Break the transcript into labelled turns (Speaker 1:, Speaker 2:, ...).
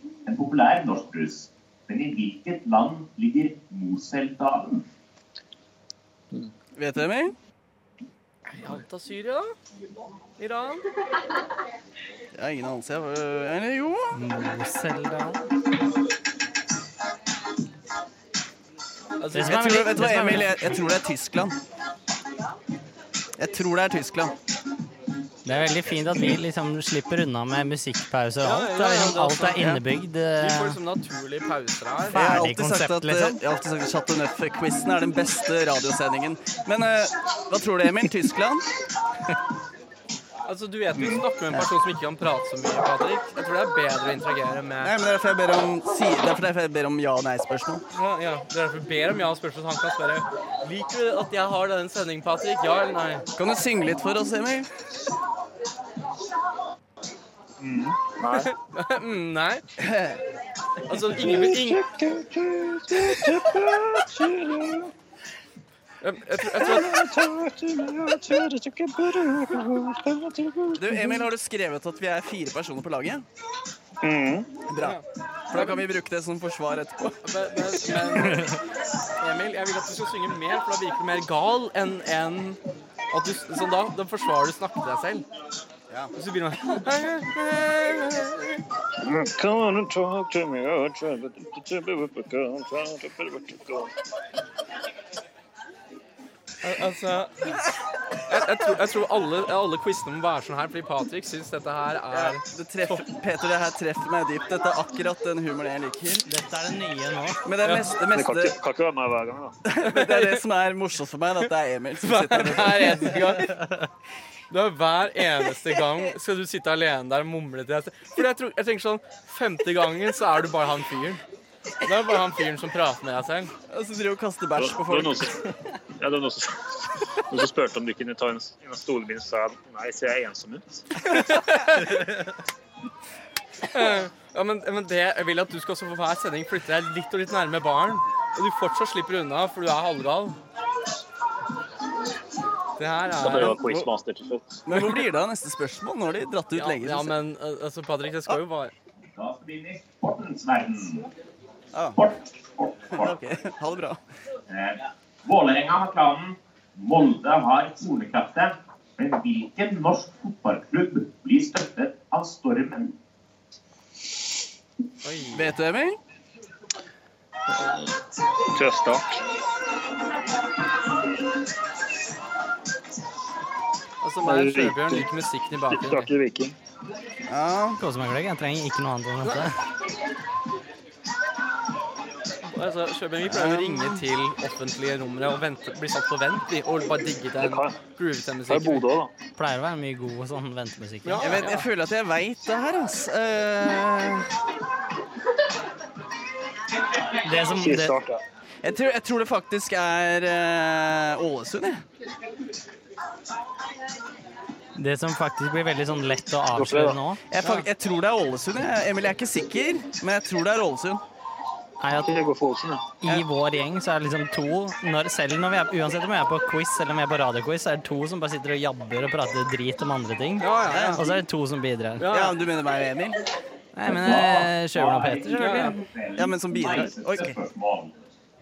Speaker 1: en populær norsk brus. Men i hvilket land ligger Mosell-dalen?
Speaker 2: Vet du, Emil?
Speaker 3: Janta Syria? Iran?
Speaker 2: Jeg har ingen anelse. jeg. Øh, Eller jo
Speaker 4: Moseldalen.
Speaker 3: Altså,
Speaker 4: Det
Speaker 2: jeg
Speaker 4: som er
Speaker 2: tror,
Speaker 4: veldig-
Speaker 2: vet du hva,
Speaker 4: det som er
Speaker 2: Emil?
Speaker 4: veldig-
Speaker 2: Jeg, jeg tror det er Tyskland. Jeg tror det er Tyskland.
Speaker 4: Det er veldig fint at vi liksom slipper unna med musikkpauser og
Speaker 3: Ja,
Speaker 4: alt.
Speaker 3: ja,
Speaker 4: Det er
Speaker 3: ja,
Speaker 4: liksom,
Speaker 3: det er
Speaker 4: alt er
Speaker 3: sant, ja.
Speaker 4: innebygd.
Speaker 3: vi
Speaker 4: eh,
Speaker 3: får liksom naturlige pauser her.
Speaker 2: Jeg har alltid
Speaker 4: Ferdig
Speaker 2: sagt at,
Speaker 4: konsept,
Speaker 2: øh,
Speaker 4: liksom.
Speaker 2: jeg har alltid sagt at Chateau Neuf-quizen er den beste radiosendingen. Men øh, hva tror du, Emil? Tyskland?
Speaker 3: Altså, Du vet jo snakke med en person som ikke kan prate så mye, Patrick. Jeg tror det er bedre å
Speaker 2: Nei,
Speaker 3: interagere med
Speaker 2: men det er derfor jeg ber om, si, det er derfor jeg ber om ja- og nei-spørsmål.
Speaker 3: ja, ja. Det er derfor jeg ber om ja og spørsmål, så han kan spørre Liker du at jeg har denne sendingen, Patrick? Ja eller nei?
Speaker 2: Kan du synge litt for oss, Emil?
Speaker 5: Nei.
Speaker 3: mm, nei. Altså, ingen, ingen jeg, jeg, tror, jeg tror at
Speaker 2: Du, Emil, har du skrevet at vi er fire personer på laget?
Speaker 5: Mhm.
Speaker 2: Bra. For da kan vi bruke det som forsvar etterpå.
Speaker 3: men, men, men Emil, jeg vil at du skal synge mer, for da virker du mer gal enn enn at du, sånn da, da forsvarer du snakke til deg selv.
Speaker 2: Ja.
Speaker 3: Og så begynner man
Speaker 5: Mm, Come on and talk to me. oh, try to- to- to be with the girl, try to be with the girl.
Speaker 3: Al- Altså jeg, jeg, tror, jeg tror alle, alle quizene må være sånn her, fordi Patrick syns dette her er
Speaker 2: Det treffer, Peter, det her treffer meg dypt. Dette er akkurat den humoren jeg liker.
Speaker 4: Dette er det nye nå.
Speaker 2: Men det, er mest, det,
Speaker 5: Det kan
Speaker 2: meste,
Speaker 5: ikke, kan ikke være meg hver gang, da.
Speaker 2: det er det som er morsomt for meg, da, at det er Emil som sitter der.
Speaker 3: Hver eneste gang. Det er hver eneste gang skal du sitte alene der og mumle til deg selv. For jeg, tror, jeg tenker sånn Femte gangen så er du bare han fyren. Da er det bare han fyren som prater med deg selv.
Speaker 2: Og så driver og kaster bæsj på
Speaker 5: Det var
Speaker 2: folk.
Speaker 5: noen som, ja, det var noen som, noen som spurte om du kunne ta en, en av stolene mine, så sa jeg nei, ser jeg ensom ut?
Speaker 3: Ja, men, men det, Jeg vil at du skal også for hver sending flytte deg litt og litt nærme baren. Og du fortsatt slipper unna, for du er halvgal. Det her
Speaker 5: Da ble
Speaker 3: er
Speaker 5: jeg quizmaster til slutt.
Speaker 2: Men hvor blir det av neste spørsmål? Nå har de dratt det ut
Speaker 3: Ja,
Speaker 2: lenge.
Speaker 3: ja
Speaker 2: synes jeg.
Speaker 3: men eh, altså, Patrick, det skal jo være
Speaker 1: Da skal vi inn i sportens verden.
Speaker 2: Ah.
Speaker 1: Sport, sport, sport.
Speaker 2: Ok, Ha det bra.
Speaker 1: Eh, Vålerenga har klanen, Molde har Tornekraftet. Men hvilken norsk fotballklubb blir støttet av stormen?
Speaker 3: Oi.
Speaker 2: Vet du, Emil?
Speaker 5: Trøstart.
Speaker 3: Altså, meg og Sjøbjørn liker musikken i bakgrunnen.
Speaker 5: Stakker Viking.
Speaker 2: Ja.
Speaker 4: Kåsemøklegg. Jeg trenger ikke noe annet enn dette.
Speaker 3: Altså, Sjøbjørn, vi pleier å ringe til offentlige numre og vente, bli satt på vent vi, og bare digge den
Speaker 5: kan-
Speaker 3: groovete
Speaker 5: Det er
Speaker 3: musikken.
Speaker 5: Bodø, da.
Speaker 4: Pleier å være mye god sånn ventemusikk.
Speaker 3: Ja.
Speaker 2: Jeg, vet, jeg føler at jeg veit det her, ass. Eh,
Speaker 4: Det som
Speaker 5: Sier
Speaker 4: det,
Speaker 5: start, ja.
Speaker 2: jeg, tror, jeg tror det faktisk er eh, Ålesund, jeg.
Speaker 4: det som faktisk blir veldig sånn lett å
Speaker 5: Hvorfor det, da?
Speaker 4: avsløre nå,
Speaker 2: Jeg, fak- jeg tror det er Ålesund, jeg. Emil, jeg er ikke sikker, men jeg tror det er Ålesund.
Speaker 4: er at
Speaker 5: Jeg går for Olsen, ja.
Speaker 4: I vår gjeng så er det liksom to når, Selv når vi er, uansett om vi er på quiz eller om vi er på radioquiz, så er det to som bare sitter og jabber og prater drit om andre ting.
Speaker 3: Ja, ja, ja.
Speaker 4: Og så er det to som bidrar.
Speaker 3: Ja,
Speaker 2: Ja,
Speaker 3: ja.
Speaker 2: men Du mener meg og Emil?
Speaker 4: Nei, men eh, Sjøren og Peter, selvfølgelig.
Speaker 2: Ja, men som bidrar.
Speaker 1: Nice
Speaker 2: Ok.
Speaker 1: spørsmål.